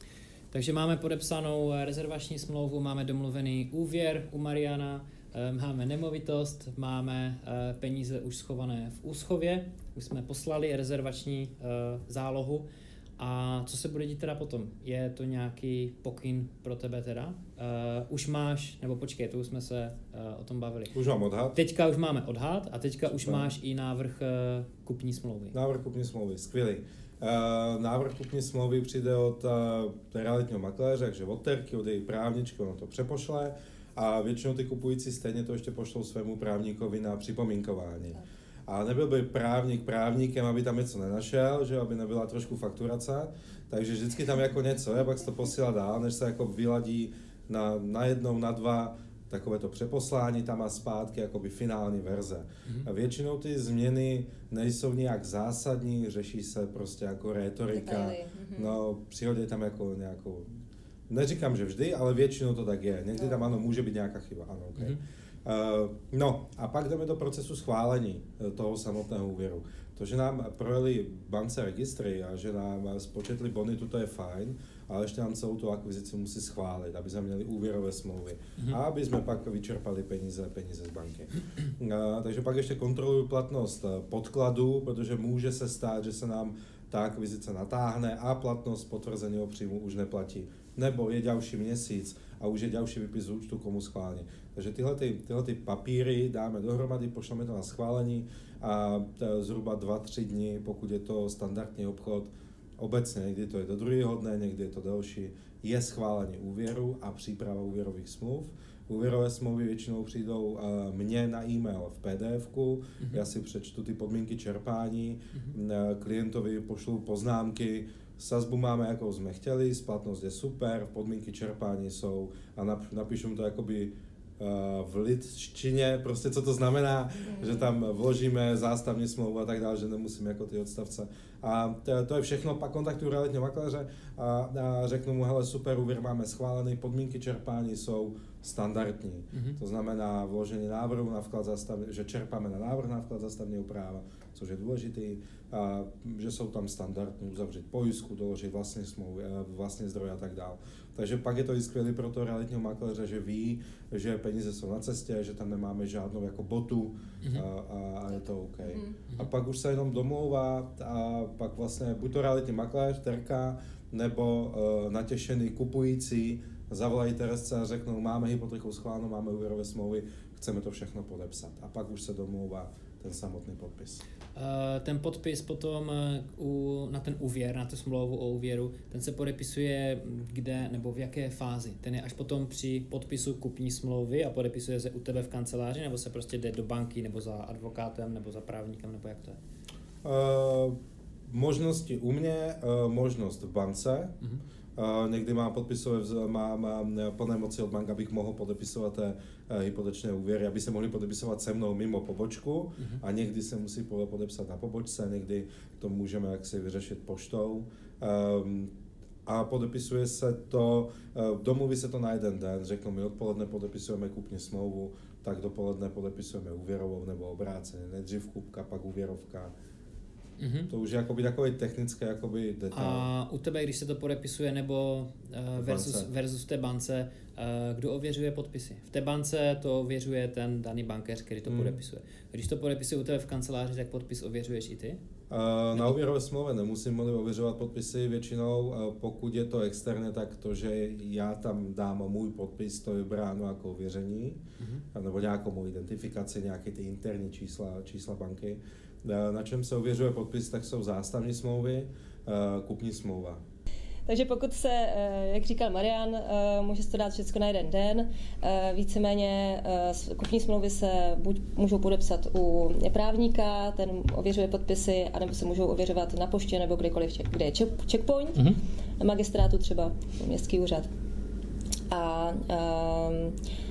Takže máme podepsanou rezervační smlouvu, máme domluvený úvěr u Mariana, eh, máme nemovitost, máme eh, peníze už schované v úschově, už jsme poslali rezervační eh, zálohu. A co se bude dít teda potom? Je to nějaký pokyn pro tebe teda? Uh, už máš, nebo počkej, to už jsme se uh, o tom bavili. Už mám odhad. Teďka už máme odhad a teďka už no. máš i návrh uh, kupní smlouvy. Návrh kupní smlouvy, skvělý. Uh, návrh kupní smlouvy přijde od uh, realitního makléře, takže od Terky, od její právničky, ono to přepošle a většinou ty kupující stejně to ještě pošlou svému právníkovi na připomínkování. Tak. A nebyl by právník právníkem, aby tam něco nenašel, že aby nebyla trošku fakturace, takže vždycky tam jako něco je, pak se to posílá dál, než se jako vyladí na, na jednou, na dva takové to přeposlání tam a zpátky jakoby finální verze. Mm-hmm. A většinou ty změny nejsou nějak zásadní, řeší se prostě jako retorika. Mm-hmm. No, přihodí tam jako nějakou Neříkám, že vždy, ale většinou to tak je. Někdy tam ano, může být nějaká chyba, ano, okay. mm-hmm. Uh, no a pak jdeme do procesu schválení eh, toho samotného úvěru. To, že nám projeli bance registry a že nám spočetli bonitu, to je fajn, ale ještě nám celou tu akvizici musí schválit, aby jsme měli úvěrové smlouvy mm-hmm. a aby jsme pak vyčerpali peníze, peníze z banky. Uh, takže pak ještě kontroluju platnost podkladu, protože může se stát, že se nám ta akvizice natáhne a platnost potvrzeného příjmu už neplatí. Nebo je další měsíc a už je další výpis z účtu komu schválně. Takže tyhle, ty, tyhle ty papíry dáme dohromady, pošleme to na schválení a zhruba 2-3 dny, pokud je to standardní obchod, obecně, někdy to je do druhého dne, někdy je to delší, je schválení úvěru a příprava úvěrových smluv. Úvěrové smlouvy většinou přijdou uh, mně na e-mail v pdf mm-hmm. já si přečtu ty podmínky čerpání, mm-hmm. klientovi pošlu poznámky, sazbu máme, jako jsme chtěli, splatnost je super, podmínky čerpání jsou a napíšu to jakoby Eh, v lidštině, prostě co to znamená, mm. že tam vložíme zástavní smlouvu a tak dále, že nemusíme jako ty odstavce. A to, to je všechno, pak kontaktuju realitního makléře a, a řeknu mu, hele super, úvěr máme schválený, podmínky čerpání jsou standardní. Mm-hmm. To znamená vložení návrhu na vklad zastav, že čerpáme na návrh na vklad zastavního práva, což je důležitý, a že jsou tam standardní, uzavřít pojistku, doložit vlastní smlouvy, eh, vlastní zdroje a tak dále. Takže pak je to i skvělé pro toho realitního makléře, že ví, že peníze jsou na cestě, že tam nemáme žádnou jako botu mm-hmm. a, a je to OK. Mm-hmm. A pak už se jenom domlouvá a pak vlastně buď to realitní makléř, terka, nebo uh, natěšený kupující zavolají Teresce a řeknou, máme hypotéku schválenou, máme úvěrové smlouvy, chceme to všechno podepsat. A pak už se domlouvá ten samotný podpis. Eh, ten podpis potom eh, u, na ten úvěr, na tu smlouvu o úvěru, ten se podepisuje kde nebo v jaké fázi? Ten je až potom při podpisu kupní smlouvy a podepisuje se u tebe v kanceláři, nebo se prostě jde do banky, nebo za advokátem, nebo za právníkem, nebo jak to je? Uh, možnosti u mě, uh, možnost v bance. Uh-huh. Někdy mám podpisové, mám, mám plné moci od bank, abych mohl podepisovat uh, hypotečné úvěry, aby se mohli podepisovat se mnou mimo pobočku uh-huh. a někdy se musí podepsat na pobočce, někdy to můžeme jaksi vyřešit poštou. Um, a podepisuje se to, uh, domluví se to na jeden den, řeknu mi odpoledne podepisujeme kupní smlouvu, tak dopoledne podepisujeme úvěrovou nebo obráceně, nejdřív kupka, pak úvěrovka Mm-hmm. To už je jakoby takový technické jakoby detail. A u tebe, když se to podepisuje, nebo uh, versus, versus v té bance, uh, kdo ověřuje podpisy? V té bance to ověřuje ten daný bankéř, který to mm. podepisuje. Když to podepisuje u tebe v kanceláři, tak podpis ověřuješ i ty? Uh, na úvěrové smlouvě nemusím ověřovat podpisy většinou, uh, pokud je to externě, tak to, že já tam dám můj podpis, to je bráno jako ověření, mm-hmm. nebo nějakou mou identifikaci, nějaké ty interní čísla, čísla banky. Na čem se ověřuje podpis, tak jsou zástavní smlouvy, kupní smlouva. takže pokud se, eh, jak říkal Marian, eh, může se to dát všechno na jeden den. Eh, víceméně kupní smlouvy se buď můžou podepsat u právníka, ten ověřuje podpisy, anebo se můžou ověřovat na poště nebo kdekoliv, kde je checkpoint, mm-hmm. na magistrátu třeba, městský úřad. A um,